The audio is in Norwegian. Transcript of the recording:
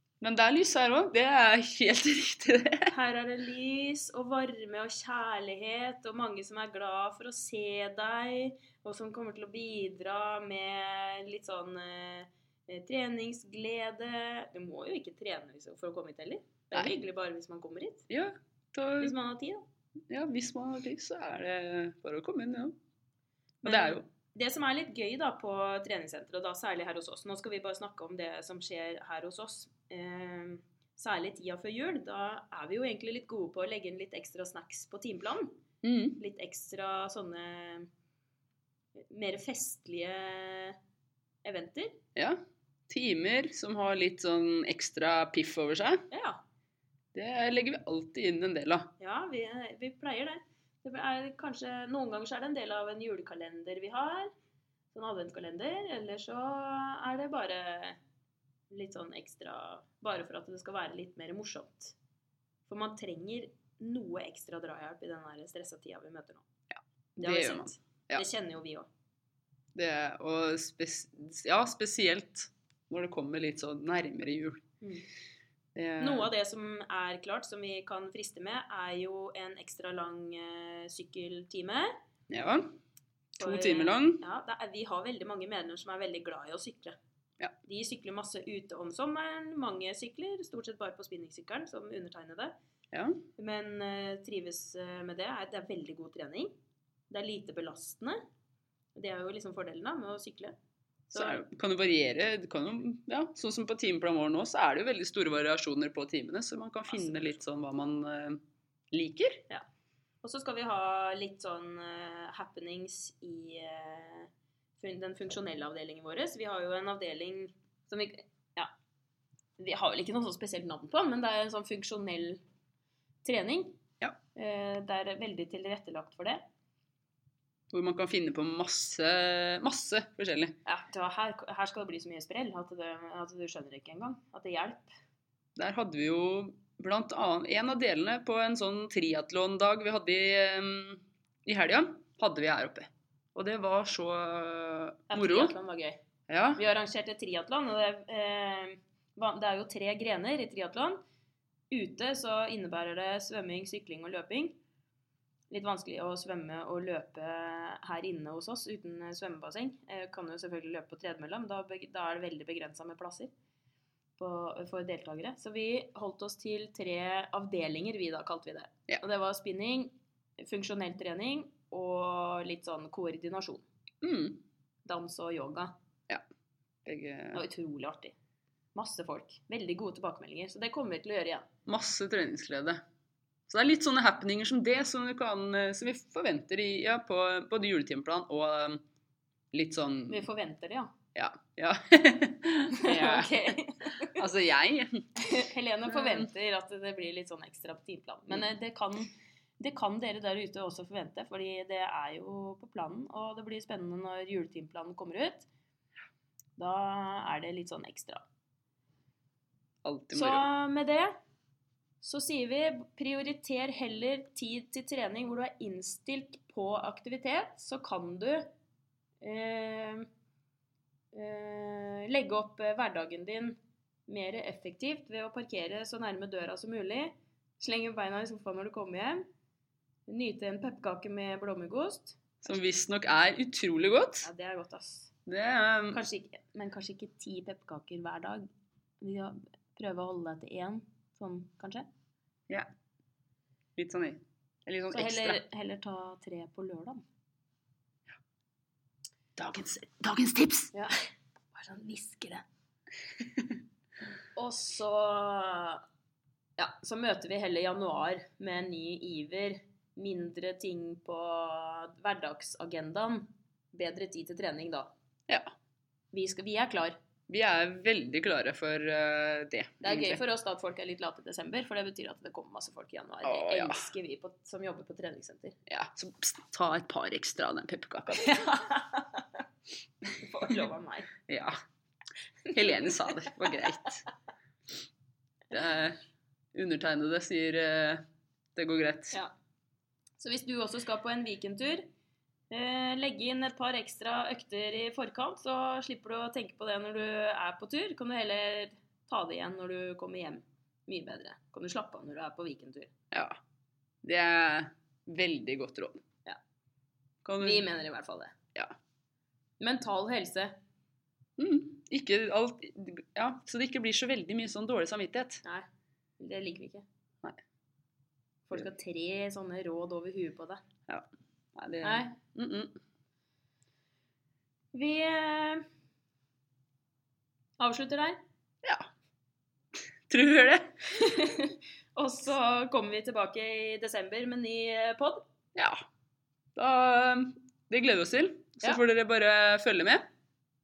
Men det er lys her òg. Det er helt riktig, det. Her er det lys og varme og kjærlighet og mange som er glad for å se deg, og som kommer til å bidra med litt sånn eh, treningsglede. Du må jo ikke trene hvis- for å komme hit heller. Det er Nei. Mm. hyggelig bare hvis man kommer hit. Ja, da, Hvis man har tid, da. ja, hvis man har tid, så er det bare å komme inn, ja. Og det er jo Det som er litt gøy da på treningssenteret, og da særlig her hos oss Nå skal vi bare snakke om det som skjer her hos oss. Eh, særlig tida før jul. Da er vi jo egentlig litt gode på å legge inn litt ekstra snacks på timeplanen. mm, Litt ekstra sånne mer festlige eventer. Ja. Timer som har litt sånn ekstra piff over seg. Ja, Det legger vi alltid inn en del av. ja vi, vi pleier det. det er kanskje, noen ganger så er det en del av en julekalender vi har. En adventkalender. Eller så er det bare litt sånn ekstra Bare for at det skal være litt mer morsomt. For man trenger noe ekstra drahjelp i den her stressa tida vi møter nå. Det, har vi gjør sett. man. ja. Det kjenner jo vi òg. Det, og spes ja, spesielt når det kommer litt sånn nærmere jul. Mm. Det, Noe av det som er klart, som vi kan friste med, er jo en ekstra lang eh, sykkeltime. Ja. To For, eh, timer lang. Ja, det er, vi har veldig mange medlemmer som er veldig glad i å sykle. Ja. De sykler masse ute om sommeren. Mange sykler, stort sett bare på spinningsykkelen, som undertegnede. Ja. Men eh, trives eh, med det. Er, det er veldig god trening. Det er lite belastende. Det er jo liksom fordelen da, med å sykle. Så er, det- kan det variere. Det kan jo, ja, sånn som på timeplanen vår nå, så er det jo veldig store variasjoner på timene, så man kan finne litt sånn hva man eh, liker. Og så skal vi ha litt sånn eh, happenings i eh, fun- den funksjonelle avdelingen vår. Vi har jo en avdeling som vi Ja. Vi har vel ikke noe sånn spesielt navn på, men det er en sånn funksjonell trening. Ja. Eh, det er veldig tilrettelagt for det. Hvor man kan finne på masse, masse forskjellig. Ja, det var her, her skal det bli så mye sprell at, det, at du skjønner ikke engang at det hjelper. Der hadde vi jo blant annet en av delene på en sånn triatlondag vi hadde i, em, i helga, hadde vi her oppe. Og det var så eh, Ja, moro. Triatlon var gøy. Ja, Vi arrangerte triatlon, og det, eh, va- det er jo tre grener i triatlon. Ute så innebærer det svømming, sykling og løping. Litt vanskelig å svømme og løpe her inne hos oss uten eh, svømmebasseng. Eh, Kan jo selvfølgelig løpe på tredemølla, men da, beg- da er det veldig begrensa med plasser på, for deltakere. Så vi holdt oss til tre avdelinger, vi da, kalte vi det. Ja. Og det var spinning, funksjonell trening og litt sånn koordinasjon. mm, Dans og yoga. Det begge, var utrolig artig. Masse folk. Veldig gode tilbakemeldinger. Så det kommer vi til å gjøre igjen. masse treningsglede. Så det er litt sånne happeninger som det som, du kan, eh, som vi forventer i, ja, på både juletimeplan og em, litt sånn Vi forventer det, ja. Ja. ja. Ok. Altså jeg Helene forventer at det blir litt sånn ekstra på timeplanen. Men eh, det kan Det kan dere der ute også forvente, fordi det er jo på planen. Og det blir spennende når juletimeplanen kommer ut. Da er det litt sånn ekstra. Alltid Så moro. med det så sier vi prioriter heller tid til trening hvor du er innstilt på aktivitet. Så kan du eh, eh, legge opp eh, hverdagen din mer effektivt ved å parkere så nærme døra som mulig. Slenge beina i sofaen når du kommer hjem. Nyte en pepperkake med blåmuggost. Som visstnok er utrolig godt. Ja, det er godt, ass. Det ehm, er Kanskje ikke, men kanskje ikke ti pepperkaker hver dag. Vi har- Prøve å holde deg til én, sånn kanskje. litt sånn, litt sånn Så ekstra. heller, heller ta tre på lørdag. Dagens, dagens tips! Ja. Bare sånn hviske det. Og så Ja, så møter vi heller januar med en ny iver. Mindre ting på hverdagsagendaen. Bedre tid til trening, da. Ja. Vi, skal, vi er klar. Vi er veldig klare for eh, det. Det er gøy egentlig. for oss da at folk er litt late i desember, for det betyr at det kommer masse folk i januar. Det Å, ja. elsker vi på, som jobber på treningssenter. Ja, så pst, ta et par ekstra av den pepperkaka. du får lov av meg. Ja. Helene sa det. Det var greit. Det er undertegnede sier eh, det går greit. Ja. Så hvis du også skal på en weekendtur, eh, legge inn et par ekstra økter i forkant, så slipper du å tenke på det når du er på tur. Kan du heller ta det igjen når du kommer hjem. Mye bedre. Kan du slappe av når du er på weekendtur. Ja. Det er veldig godt råd. Ja. Kan du... Vi mener i hvert fall det. Mm. Ja. Mental helse. Mm, ikke alt Ja, så det ikke blir så veldig mye sånn dårlig samvittighet. Nei, det liker vi ikke. Nei. Folk har tre sånne råd over huet på deg. Nei, det... Nei. Mm -mm. Vi eh, avslutter der. Tror du det? Og så kommer vi tilbake i desember med ny eh, pod. Ja. Da, eh, det gleder vi oss til. Så Ja. får dere bare følge med.